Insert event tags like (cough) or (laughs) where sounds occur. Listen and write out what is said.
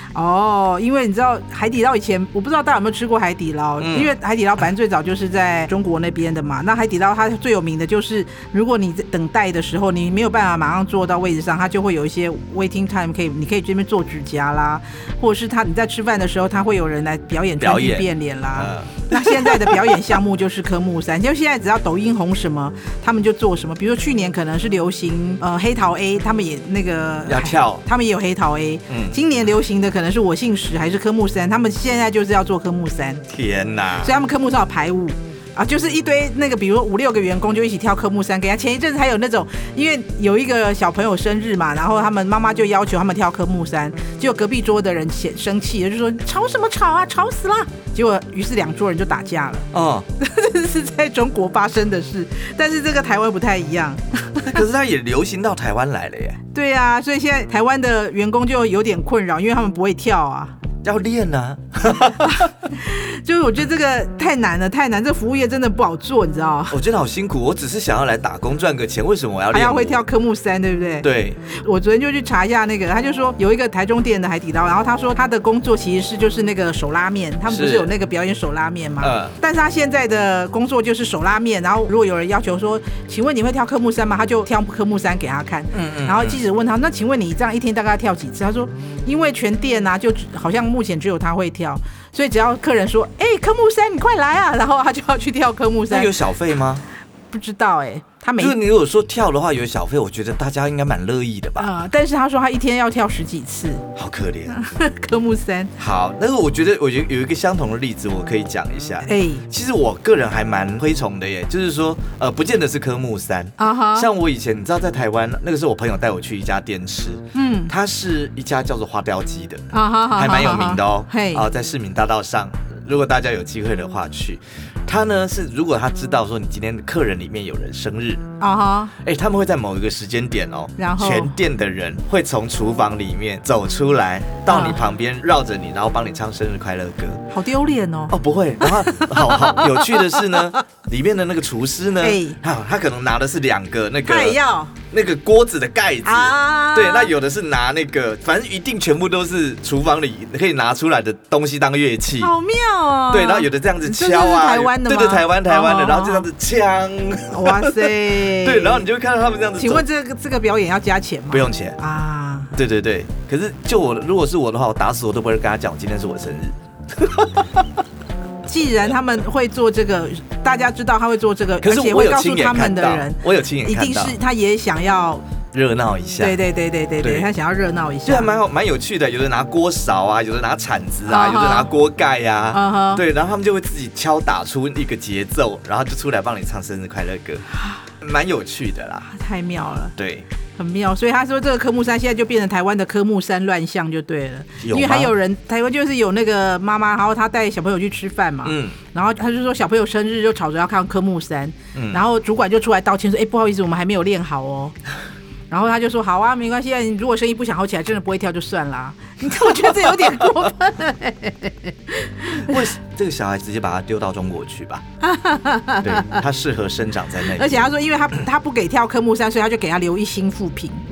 哦，因为你知道海底捞以前，我不知道大家有没有吃过海底捞，嗯因为海底捞反正最早就是在中国那边的嘛。那海底捞它最有名的就是，如果你在等待的时候，你没有办法马上坐到位置上，它就会有一些 waiting time，可以你可以这边做指甲啦，或者是他你在吃饭的时候，他会有人来表演表川演剧变脸啦。呃，那现在的表演项目就是科目三，就现在只要抖音红什么，他们就做什么。比如说去年可能是流行呃黑桃 A，他们也那个要跳他们也有黑桃 A。嗯今年流行的可能是我姓石还是科目三，他们现在就是要做科目三，天哪所以！他们科目上有排舞。啊，就是一堆那个，比如说五六个员工就一起跳科目三，给他前一阵子还有那种，因为有一个小朋友生日嘛，然后他们妈妈就要求他们跳科目三，结果隔壁桌的人嫌生气了，就说吵什么吵啊，吵死啦！结果于是两桌人就打架了。哦，这 (laughs) 是在中国发生的事，但是这个台湾不太一样。可是它也流行到台湾来了耶，对啊，所以现在台湾的员工就有点困扰，因为他们不会跳啊。要练啊。就是我觉得这个太难了，太难，这服务业真的不好做，你知道吗？ (laughs) 我觉得好辛苦，我只是想要来打工赚个钱，为什么我要还练？要会跳。科目三，对不对？。啊对，我昨天就去查一下那个，他就说有一个台中店的海底捞，然后他说他的工作其实是就是那个手拉面，他们不是是有那个表演手拉面吗？嗯但是他现在的工作就是手拉面，然后如果有人要求说，请问你会跳科目三吗？他就跳科目三给他看，嗯嗯然后记者问他，那请问你这样一天大概要跳几次？他说，因为全店啊，就只好像目前只有他会跳，所以只要客人说，哎、科目三你快来啊，然后他就要去跳科目那三有，小费吗？不知道哎、他没就是你如果说跳的话有小费，我觉得大家应该蛮乐意的吧。啊、但是他说他一天要跳十几次好可怜。嗯科目三，好，那个我觉得，我觉得有一个相同的例子，我可以讲一下。哎、其实我个人还蛮推崇的耶，就是说，呃，不见得是科目三。啊哈，像我以前，你知道，在台湾那个时候，我朋友带我去一家店吃，嗯，它是一家叫做花雕鸡的，啊哈，哈还蛮有名的哦。嘿，啊，在市民大道上，如果大家有机会的话去，他呢是如果他知道说你今天客人里面有人生日，啊哈，哎，他们会在某一个时间点哦，然后全店的人会从厨房里面走出来，到你啊旁边绕着你，然后帮你唱生日快乐歌。好丢脸哦，哦，不会。然 (laughs) 后，好好有趣的是呢，里面的那个厨师呢哎，啊，他可能拿的是两个那个他也要那个锅子的盖子。啊，对，那有的是拿那个，反正一定全部都是厨房里可以拿出来的东西当乐器。好妙哦，对，然后有的这样子你这个敲啊，是台湾的对吗对，台湾台湾的，哦然后这样子枪，哇 (laughs) 塞，对，对然后你就会看到他们这样子走。请问这个这个表演要加钱吗？不用钱？啊，对对对，可是就我如果是我的话，我打死我都不会跟他讲今天是我生日。既然他们会做这个，大家知道他会做这个，可是而且我会有告诉亲眼他看们的到人，，我有亲眼一看定到，是他也想要，热闹一下。对对对对对对，对他想要热闹一就下，还蛮好，蛮有趣的。有的拿锅勺啊，有的拿铲子啊啊哈有的拿锅盖呀、啊哈对，然后他们就会自己敲打出一个节奏，然后就出来帮你唱生日快乐歌，啊蛮有趣的啦。太妙了，对，很妙。所以他说这个科目三现在就变成台湾的科目三乱象就对了，有因吗为还有人台湾就是有那个妈妈，然后她带小朋友去吃饭嘛，嗯，然后他就说小朋友生日就吵着要看科目三，嗯 (laughs) 然后主管就出来道歉说：“哎、不好意思，我们还没有练好哦。”然后他就说好啊，没关系啊，你如果生意不想好起来，真的不会跳就算啦。 (laughs) 我觉得这有点过分了、为什这个小孩直接把他丢到中国去 (laughs) 吧？对他适合生长在那里。而且他说，因为他他不给跳科目三，所以他就给他留一星负评。